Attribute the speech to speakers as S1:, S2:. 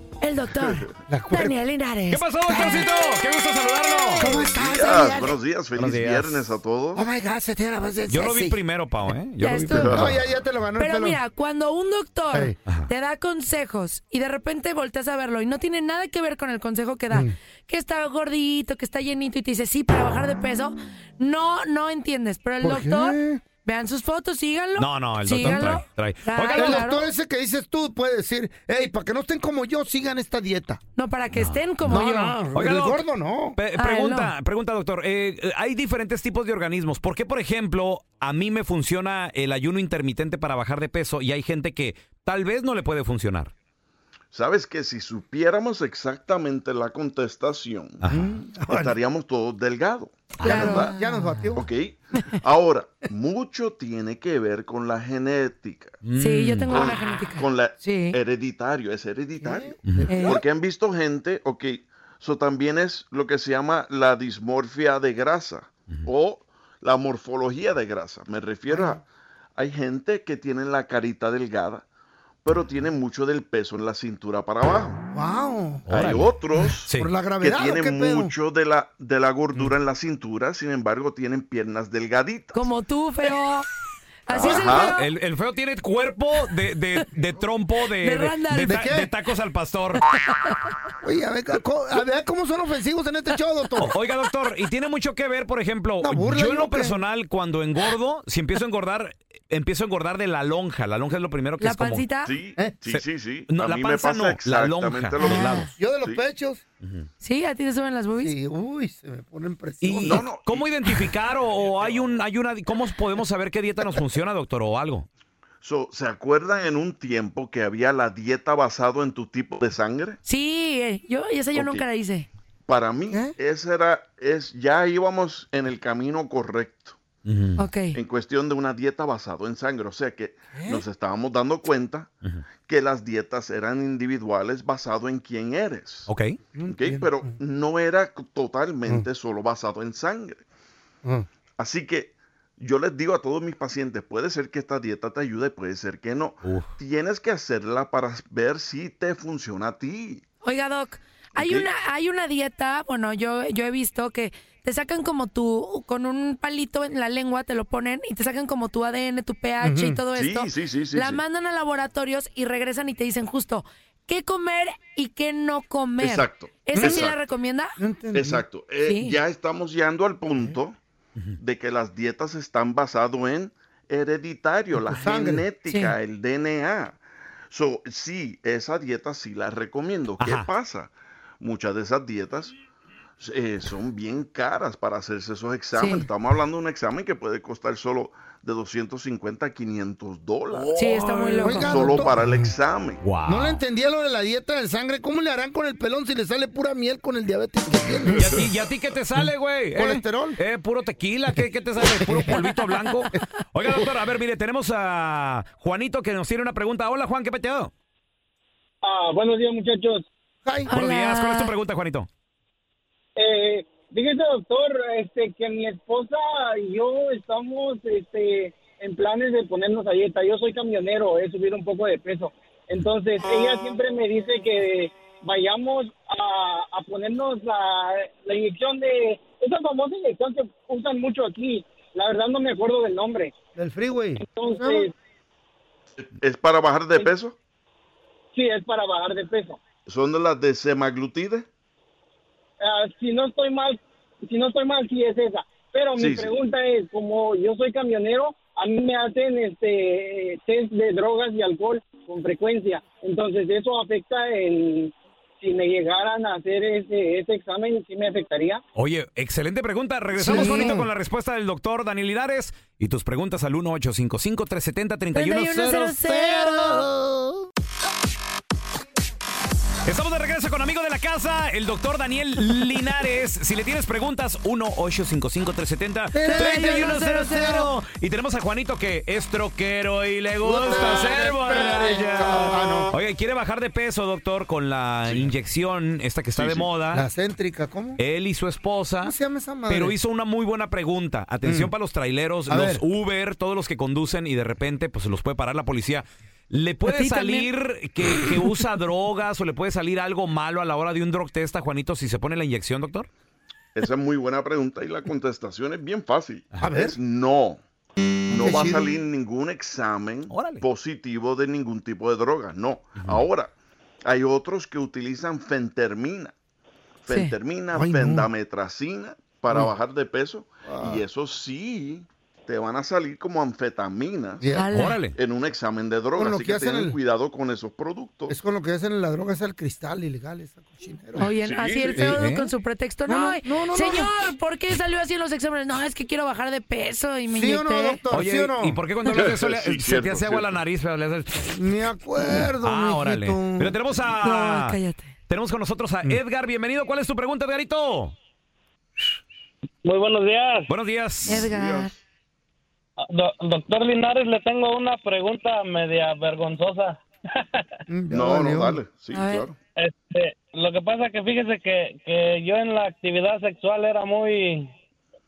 S1: El doctor Daniel Linares.
S2: ¿Qué pasó, doctorcito? ¡Qué gusto saludarlo!
S3: ¿Cómo estás? Ariel?
S4: Buenos días, feliz
S2: Buenos días.
S4: viernes a todos.
S3: Oh my God, se tiene la voz de
S2: Yo lo vi
S3: Ceci.
S2: primero, Pao, ¿eh? Yo
S1: Ya
S2: lo vi
S1: estuvo.
S2: primero.
S3: No, ya, ya te lo ganó el
S1: Pero
S3: pelón.
S1: mira, cuando un doctor
S3: Ey.
S1: te da consejos y de repente volteas a verlo y no tiene nada que ver con el consejo que
S3: Mm.
S1: da, que está gordito, que está llenito y te dice sí para bajar de peso, no, no entiendes. Pero el
S3: ¿Por qué?
S1: doctor, vean sus fotos, síganlo.
S2: No, no, el doctor
S1: síganlo.
S2: trae, trae.
S1: Claro,
S2: Oiga,
S3: El
S1: claro.
S3: doctor ese que dices tú puede decir, hey, para que no estén como yo, sigan esta dieta.
S1: No, para que estén como
S3: no,
S1: yo.
S3: no,
S2: Oiga,
S3: el
S2: doc.
S3: gordo no.
S2: Pe-
S1: Ah,
S2: pregunta, pregunta, doctor. Eh, eh, hay diferentes tipos de organismos. ¿Por qué, por ejemplo, a mí me funciona el ayuno intermitente para bajar de peso y hay gente que tal vez no le puede funcionar?
S4: Sabes que si supiéramos exactamente la contestación, Mm, estaríamos todos delgados.
S1: Claro.
S3: Ya nos batió.
S4: ¿Ok? Ahora, mucho tiene que ver con la genética.
S1: Sí,
S2: Mm,
S1: yo tengo una genética.
S4: Mm. Ah, Con la
S1: Sí.
S4: hereditario, es hereditario.
S1: Eh,
S4: Porque han visto gente, ok, eso también es lo que se llama la dismorfia de grasa o la morfología de grasa. Me refiero a, hay gente que tiene la carita delgada, pero tiene mucho del peso en la cintura para abajo.
S3: Wow.
S4: Hay
S2: Órale.
S4: otros
S2: Sí.
S3: Por la
S4: que
S3: gravedad. ¿o qué
S4: tienen
S3: pedo?
S4: mucho de la, de la gordura en la cintura, sin embargo tienen piernas delgaditas.
S1: Como tú, feo. Así es el
S4: Ajá.
S1: feo.
S2: El, el feo tiene cuerpo de, de- de trompo de,
S1: De Randall.
S2: de- de ta-
S3: ¿De qué?
S2: de tacos al pastor.
S3: Oye, a ver, co- a ver cómo son ofensivos en este show, doctor.
S2: Oiga, doctor, y tiene mucho que ver, por ejemplo,
S3: Una burla,
S2: yo
S3: ¿yo
S2: en lo
S3: qué?
S2: personal, cuando engordo, si empiezo a engordar, empiezo a engordar de la lonja. La lonja es lo primero que
S1: La
S2: es como...
S1: pancita.
S4: Sí,
S3: ¿Eh?
S4: sí,
S2: Se-
S4: sí, sí.
S2: No,
S4: a
S2: la
S4: mí me
S2: panza
S4: pasa
S2: no, la lonja,
S4: exactamente lo
S2: los
S4: mismo.
S2: lados.
S3: Yo de los
S4: Sí.
S3: pechos.
S1: Sí, a ti te suben las boobies.
S3: Sí, uy, se me ponen
S2: ¿Y
S3: preciosos.
S4: No, no.
S2: cómo identificar o, o hay un hay una cómo podemos saber qué dieta nos funciona, doctor, o algo?
S4: So, ¿Se acuerdan en un tiempo que había la dieta basado en tu tipo de sangre?
S1: Sí, eh, yo y esa yo
S4: Ok.
S1: nunca la hice.
S4: Para mí,
S3: ¿Eh?
S4: esa era, es, ya íbamos en el camino correcto
S1: Ok.
S4: en cuestión de una dieta basado en sangre. O sea que
S3: ¿Eh?
S4: nos estábamos dando cuenta que las dietas eran individuales basado en quién eres.
S2: Ok.
S4: ¿ok? Pero
S3: Mm.
S4: no era c- totalmente solo basado en sangre.
S3: Mm.
S4: Así que yo les digo a todos mis pacientes, puede ser que esta dieta te ayude, puede ser que no.
S2: Uf.
S4: Tienes que hacerla para ver si te funciona a ti.
S1: Oiga, Doc, Hay
S4: Ok.
S1: una, hay una dieta, bueno, yo, yo he visto que te sacan como tu, con un palito en la lengua, te lo ponen y te sacan como tu ADN, tu pH y
S4: Ujú.
S1: todo
S4: Sí,
S1: esto.
S4: sí, sí, sí,
S1: la
S4: sí.
S1: mandan a laboratorios y regresan y te dicen justo qué comer y qué no comer.
S4: Exacto,
S1: ¿Esa sí la
S4: exacto.
S1: recomienda?
S4: Exacto. Eh,
S1: Sí.
S4: Ya estamos llegando al punto de que las dietas están basadas en hereditario, la genética, el DNA. So, sí, esa dieta sí la recomiendo. ¿Qué pasa? Muchas de esas dietas eh, son bien caras para hacerse esos exámenes. Estamos hablando de un examen que puede costar solo de 250 a 500 dólares.
S3: Sí, está muy loco. Oiga,
S4: Solo
S3: doctor.
S4: para el examen.
S2: Ah.
S3: No le entendía lo de la dieta del sangre. ¿Cómo le harán con el pelón si le sale pura miel con el diabetes que tiene?
S2: ¿Y a ti, y a ti qué te sale, güey? ¿Colesterol? Eh, puro tequila, ¿qué, qué te sale? Puro polvito blanco. Oiga, doctor, a ver, mire, tenemos a Juanito que nos tiene una pregunta. Hola, Juan, ¿qué pateado?
S5: Ah, buenos días, muchachos.
S2: Buenos días, ¿cuál es tu pregunta, Juanito?
S5: Eh, fíjese, doctor, este, que mi esposa y yo estamos este, en planes de ponernos a dieta. Yo soy camionero, he subido un poco de peso. Entonces, ella siempre me dice que vayamos a, a ponernos la, la inyección de... Esa famosa inyección que usan mucho aquí. La verdad no me acuerdo del nombre.
S3: Del freeway.
S5: Entonces,
S4: ¿Es para bajar de peso?
S5: sí, es para bajar de peso.
S4: ¿Son de las de semaglutide?
S5: Ah, si no estoy mal, si no estoy mal, sí es esa. Pero mi
S4: Sí, sí.
S5: pregunta es, como yo soy camionero, a mí me hacen este test de drogas y alcohol con frecuencia. Entonces, eso afecta el si me llegaran a hacer ese, ese examen, sí me afectaría.
S2: Oye, excelente pregunta. Regresamos,
S5: Sí.
S2: Juanito, con la respuesta del doctor Daniel Linares y tus preguntas al 1-855-370-3100. Estamos de regreso con amigo de la casa, el doctor Daniel Linares. Si le tienes preguntas, 1-855-370-3100. Y tenemos a Juanito que es troquero y le gusta hacer borracha. Oye, quiere bajar de peso, doctor, con la inyección esta que está
S3: Sí,
S2: de
S3: sí.
S2: moda.
S3: La céntrica, ¿cómo?
S2: Él y su esposa.
S3: ¿Cómo se llama esa madre? Mm.
S2: Pero hizo una muy buena pregunta. Atención para los traileros,
S3: A
S2: los
S3: ver.
S2: Uber, todos los que conducen y de repente pues los puede parar la policía. ¿Le puede
S3: ti
S2: salir que, que usa drogas o le puede salir algo malo a la hora de un drug test a Juanito si se pone la inyección, doctor?
S4: Esa es muy buena pregunta y la contestación es bien fácil.
S2: ver.
S4: Es no. No
S2: Qué
S4: va a
S2: chido.
S4: salir ningún examen positivo de ningún tipo de droga, no. Ahora, hay otros que utilizan fentermina.
S6: Sí.
S4: Fentermina,
S6: Ay, no.
S4: fendametracina para
S6: No.
S4: bajar de peso. Y eso sí te van a salir como anfetamina
S3: Yeah. Ala. Órale.
S4: en un examen de
S3: Con
S4: droga.
S3: lo
S4: Así
S3: que
S4: que
S3: hacen
S4: tengan
S3: el-
S4: cuidado con esos productos.
S3: Es con lo que hacen en la droga, es el cristal ilegal, esa cochinera.
S1: Oye,
S4: Sí,
S1: así el
S4: sí.
S1: feo
S4: ¿Eh?
S1: con su pretexto. No,
S3: No,
S1: eh,
S3: no, no, no.
S1: señor, ¿por qué salió así en los exámenes? No, es que quiero bajar de peso y me
S3: ¿Sí o no,
S1: inyecté.
S3: doctor?
S2: Oye,
S3: ¿sí o no?
S2: ¿y por qué cuando hablas de eso le-
S3: Sí,
S2: se te
S3: cierto,
S2: hace agua
S3: cierto.
S2: la nariz? pero le haces-
S3: Me acuerdo,
S2: ah,
S3: mijito.
S2: órale. Pero tenemos a...
S3: No, cállate.
S2: Tenemos con nosotros
S3: Mm.
S2: a Edgar. Bienvenido. ¿Cuál es tu pregunta, Edgarito?
S7: Muy buenos días. Ah,
S2: Buenos días.
S1: Edgar.
S7: Do- doctor Linares, le tengo una pregunta media vergonzosa.
S4: No, no, dale. Sí,
S7: A ver.
S4: claro.
S7: Este, lo que pasa que fíjese que, que yo en la actividad sexual era muy